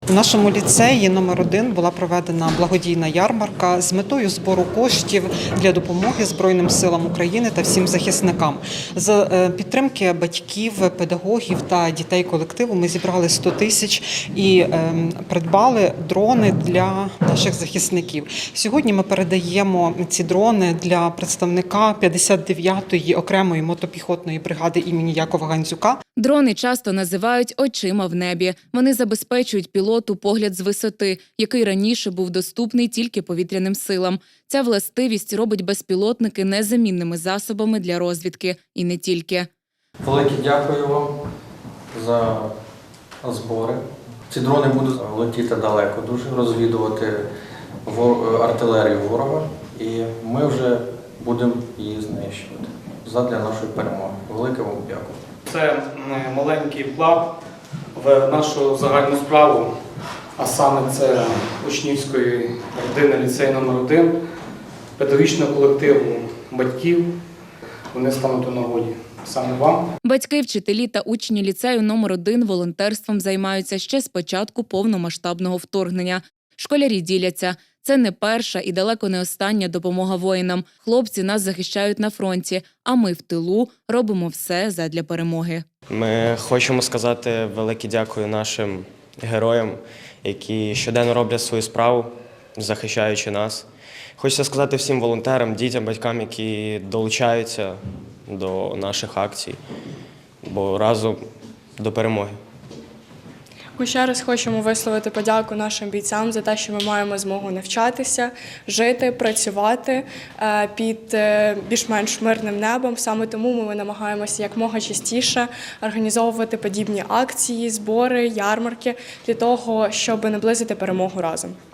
У нашому ліцеї номер 1 була проведена благодійна ярмарка з метою збору коштів для допомоги Збройним силам України та всім захисникам. З е, підтримки батьків, педагогів та дітей колективу ми зібрали 100 тисяч і ем, придбали дрони для наших захисників. Сьогодні ми передаємо ці дрони для представника 59-ї окремої мотопіхотної бригади імені Якова Гандзюка. Дрони часто називають очима в небі. Вони забезпечують пілоту погляд з висоти, який раніше був доступний тільки повітряним силам. Ця властивість робить безпілотники незамінними засобами для розвідки і не тільки. Велике дякую вам за збори. Ці дрони будуть летіти далеко, дуже розвідувати артилерію ворога, і ми вже будемо її знищувати задля нашої перемоги. Велике вам дякую. Це маленький вклад в нашу загальну справу, а саме це учнівської родини ліцей номер 1 педагогічного колективу батьків. Вони стануть у нагоді саме вам. Батьки, вчителі та учні ліцею номер 1 волонтерством займаються ще з початку повномасштабного вторгнення. Школярі діляться. Це не перша і далеко не остання допомога воїнам. Хлопці нас захищають на фронті, а ми в тилу робимо все задля перемоги. Ми хочемо сказати велике дякую нашим героям, які щоденно роблять свою справу, захищаючи нас. Хочеться сказати всім волонтерам, дітям, батькам, які долучаються до наших акцій, бо разом до перемоги. Ми ще раз хочемо висловити подяку нашим бійцям за те, що ми маємо змогу навчатися, жити, працювати е, під е, більш-менш мирним небом. Саме тому ми намагаємося якмога частіше організовувати подібні акції, збори, ярмарки для того, щоб наблизити перемогу разом.